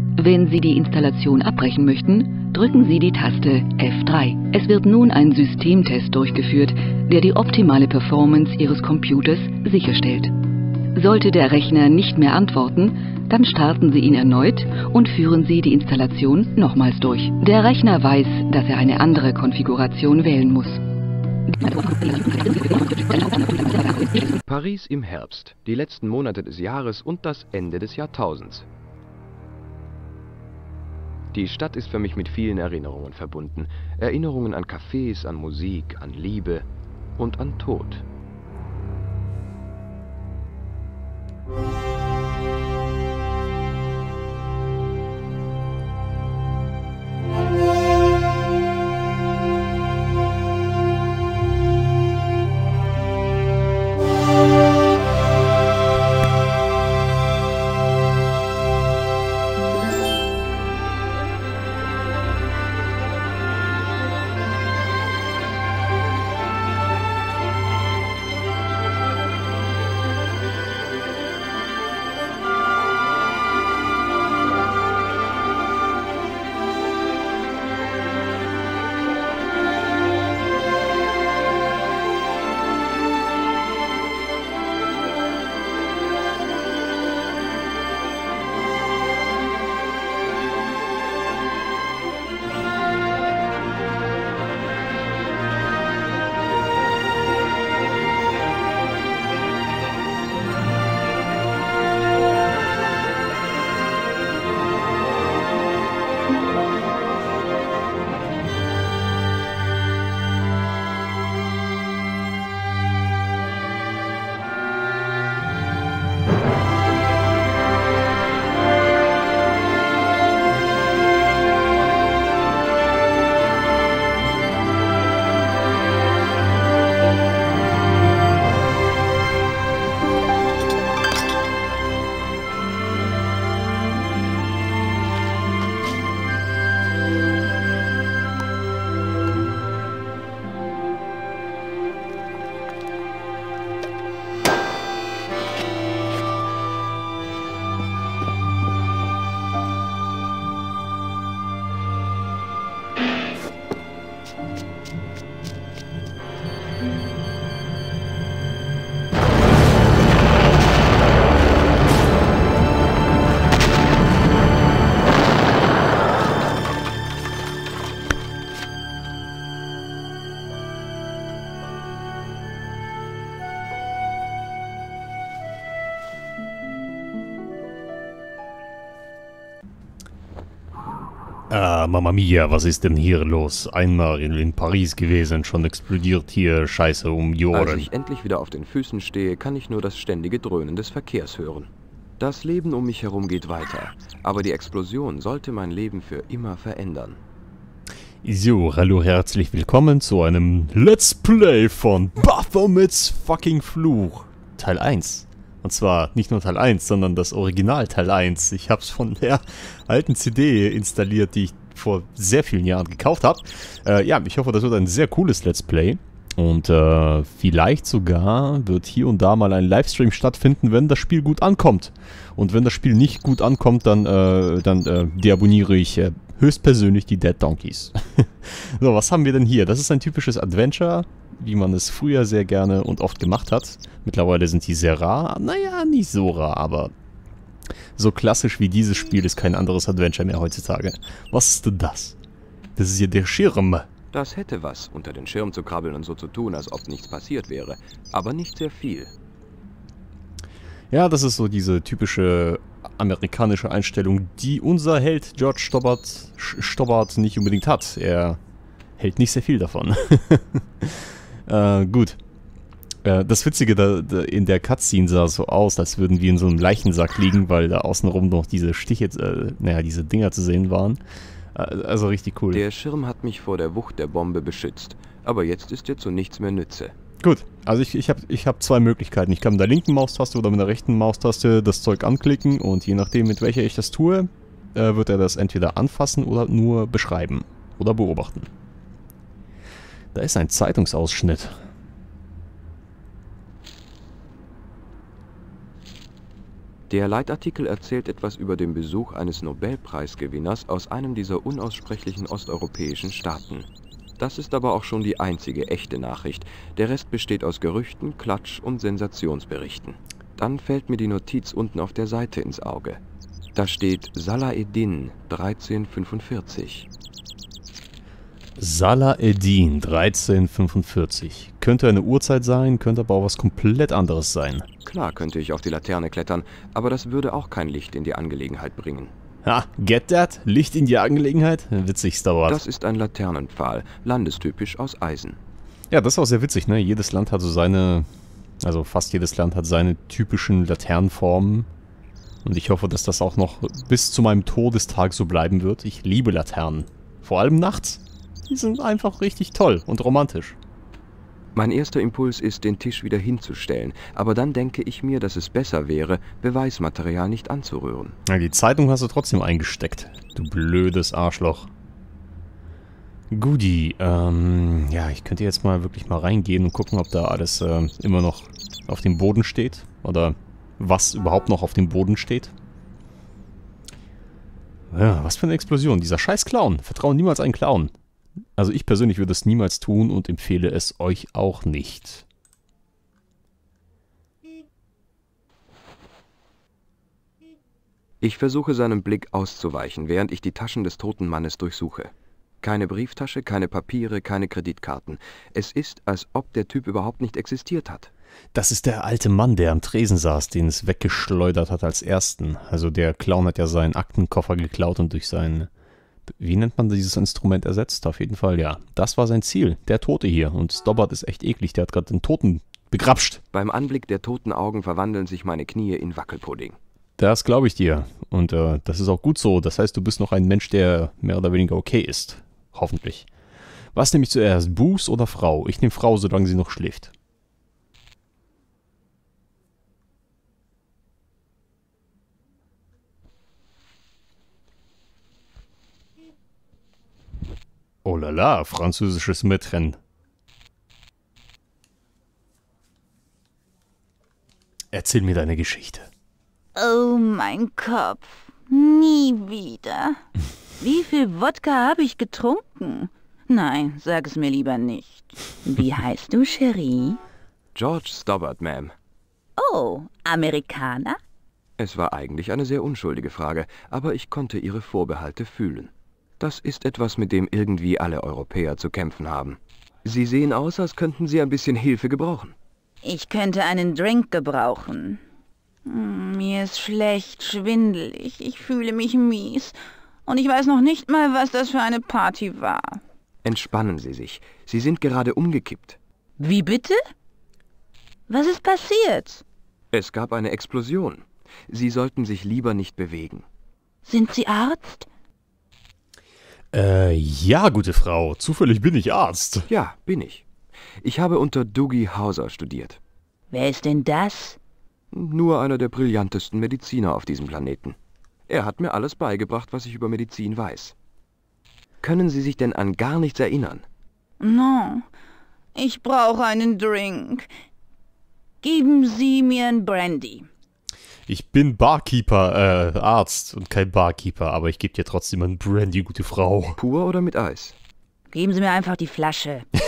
Wenn Sie die Installation abbrechen möchten, drücken Sie die Taste F3. Es wird nun ein Systemtest durchgeführt, der die optimale Performance Ihres Computers sicherstellt. Sollte der Rechner nicht mehr antworten, dann starten Sie ihn erneut und führen Sie die Installation nochmals durch. Der Rechner weiß, dass er eine andere Konfiguration wählen muss. Paris im Herbst, die letzten Monate des Jahres und das Ende des Jahrtausends. Die Stadt ist für mich mit vielen Erinnerungen verbunden. Erinnerungen an Cafés, an Musik, an Liebe und an Tod. Mama Mia, was ist denn hier los? Einmal in, Paris gewesen, schon explodiert hier Scheiße um die Als Ohren. ich endlich wieder auf den Füßen stehe, kann ich nur das ständige Dröhnen des Verkehrs hören. Das Leben um mich herum geht weiter, aber die Explosion sollte mein Leben für immer verändern. So, hallo, herzlich willkommen zu einem Let's Play von Baphomets fucking Fluch. Teil 1. Und zwar nicht nur Teil 1, sondern das Original Teil 1. Ich hab's von der alten CD installiert, die ich vor sehr vielen Jahren gekauft habe. Äh, ja, ich hoffe, das wird ein sehr cooles Let's Play. Und äh, vielleicht sogar wird hier und da mal ein Livestream stattfinden, wenn das Spiel gut ankommt. Und wenn das Spiel nicht gut ankommt, dann, äh, dann äh, deabonniere ich äh, höchstpersönlich die Dead Donkeys. so, was haben wir denn hier? Das ist ein typisches Adventure, wie man es früher sehr gerne und oft gemacht hat. Mittlerweile sind die sehr rar. Naja, nicht so rar, aber so klassisch wie dieses Spiel ist kein anderes Adventure mehr heutzutage. Was ist denn das? Das ist hier der Schirm. Das hätte was, unter den Schirm zu krabbeln und so zu tun, als ob nichts passiert wäre. Aber nicht sehr viel. Ja, das ist so diese typische amerikanische Einstellung, die unser Held George Stobbart, Stobbart nicht unbedingt hat. Er hält nicht sehr viel davon. äh, gut. Das Witzige, da, da in der Cutscene sah es so aus, als würden wir in so einem Leichensack liegen, weil da außenrum noch diese Stiche, äh, naja, diese Dinger zu sehen waren. Äh, also richtig cool. Der Schirm hat mich vor der Wucht der Bombe beschützt, aber jetzt ist er zu nichts mehr Nütze. Gut, also ich, ich habe ich hab zwei Möglichkeiten. Ich kann mit der linken Maustaste oder mit der rechten Maustaste das Zeug anklicken und je nachdem, mit welcher ich das tue, äh, wird er das entweder anfassen oder nur beschreiben oder beobachten. Da ist ein Zeitungsausschnitt. Der Leitartikel erzählt etwas über den Besuch eines Nobelpreisgewinners aus einem dieser unaussprechlichen osteuropäischen Staaten. Das ist aber auch schon die einzige echte Nachricht. Der Rest besteht aus Gerüchten, Klatsch und Sensationsberichten. Dann fällt mir die Notiz unten auf der Seite ins Auge. Da steht Salah Eddin 1345. Salah Eddin 1345. Könnte eine Uhrzeit sein, könnte aber auch was komplett anderes sein. Klar könnte ich auf die Laterne klettern, aber das würde auch kein Licht in die Angelegenheit bringen. Ha, get that? Licht in die Angelegenheit? Witzigster Wort. Das ist ein Laternenpfahl, landestypisch aus Eisen. Ja, das ist auch sehr witzig, ne? Jedes Land hat so seine, also fast jedes Land hat seine typischen Laternenformen. Und ich hoffe, dass das auch noch bis zu meinem Todestag so bleiben wird. Ich liebe Laternen. Vor allem nachts. Die sind einfach richtig toll und romantisch. Mein erster Impuls ist, den Tisch wieder hinzustellen, aber dann denke ich mir, dass es besser wäre, Beweismaterial nicht anzurühren. Ja, die Zeitung hast du trotzdem eingesteckt. Du blödes Arschloch. Guti, ähm, ja, ich könnte jetzt mal wirklich mal reingehen und gucken, ob da alles äh, immer noch auf dem Boden steht. Oder was überhaupt noch auf dem Boden steht. Ja, was für eine Explosion. Dieser scheiß Clown. Vertrauen niemals einen Clown. Also ich persönlich würde es niemals tun und empfehle es euch auch nicht. Ich versuche seinem Blick auszuweichen, während ich die Taschen des toten Mannes durchsuche. Keine Brieftasche, keine Papiere, keine Kreditkarten. Es ist, als ob der Typ überhaupt nicht existiert hat. Das ist der alte Mann, der am Tresen saß, den es weggeschleudert hat als ersten. Also der Clown hat ja seinen Aktenkoffer geklaut und durch seinen wie nennt man dieses Instrument ersetzt? Auf jeden Fall, ja. Das war sein Ziel, der Tote hier. Und Stobbart ist echt eklig, der hat gerade den Toten begrapscht. Beim Anblick der toten Augen verwandeln sich meine Knie in Wackelpudding. Das glaube ich dir. Und äh, das ist auch gut so. Das heißt, du bist noch ein Mensch, der mehr oder weniger okay ist. Hoffentlich. Was nehme ich zuerst, Buß oder Frau? Ich nehme Frau, solange sie noch schläft. Oh la la, französisches Mitrennen. Erzähl mir deine Geschichte. Oh, mein Kopf. Nie wieder. Wie viel Wodka habe ich getrunken? Nein, sag es mir lieber nicht. Wie heißt du, Cherie? George Stobbart, Ma'am. Oh, Amerikaner? Es war eigentlich eine sehr unschuldige Frage, aber ich konnte Ihre Vorbehalte fühlen. Das ist etwas, mit dem irgendwie alle Europäer zu kämpfen haben. Sie sehen aus, als könnten Sie ein bisschen Hilfe gebrauchen. Ich könnte einen Drink gebrauchen. Hm, mir ist schlecht, schwindelig, ich fühle mich mies. Und ich weiß noch nicht mal, was das für eine Party war. Entspannen Sie sich. Sie sind gerade umgekippt. Wie bitte? Was ist passiert? Es gab eine Explosion. Sie sollten sich lieber nicht bewegen. Sind Sie Arzt? Äh, ja, gute Frau. Zufällig bin ich Arzt. Ja, bin ich. Ich habe unter Dougie Hauser studiert. Wer ist denn das? Nur einer der brillantesten Mediziner auf diesem Planeten. Er hat mir alles beigebracht, was ich über Medizin weiß. Können Sie sich denn an gar nichts erinnern? No, ich brauche einen Drink. Geben Sie mir ein Brandy. Ich bin Barkeeper, äh, Arzt und kein Barkeeper, aber ich gebe dir trotzdem ein Brandy, gute Frau. Pur oder mit Eis? Geben Sie mir einfach die Flasche.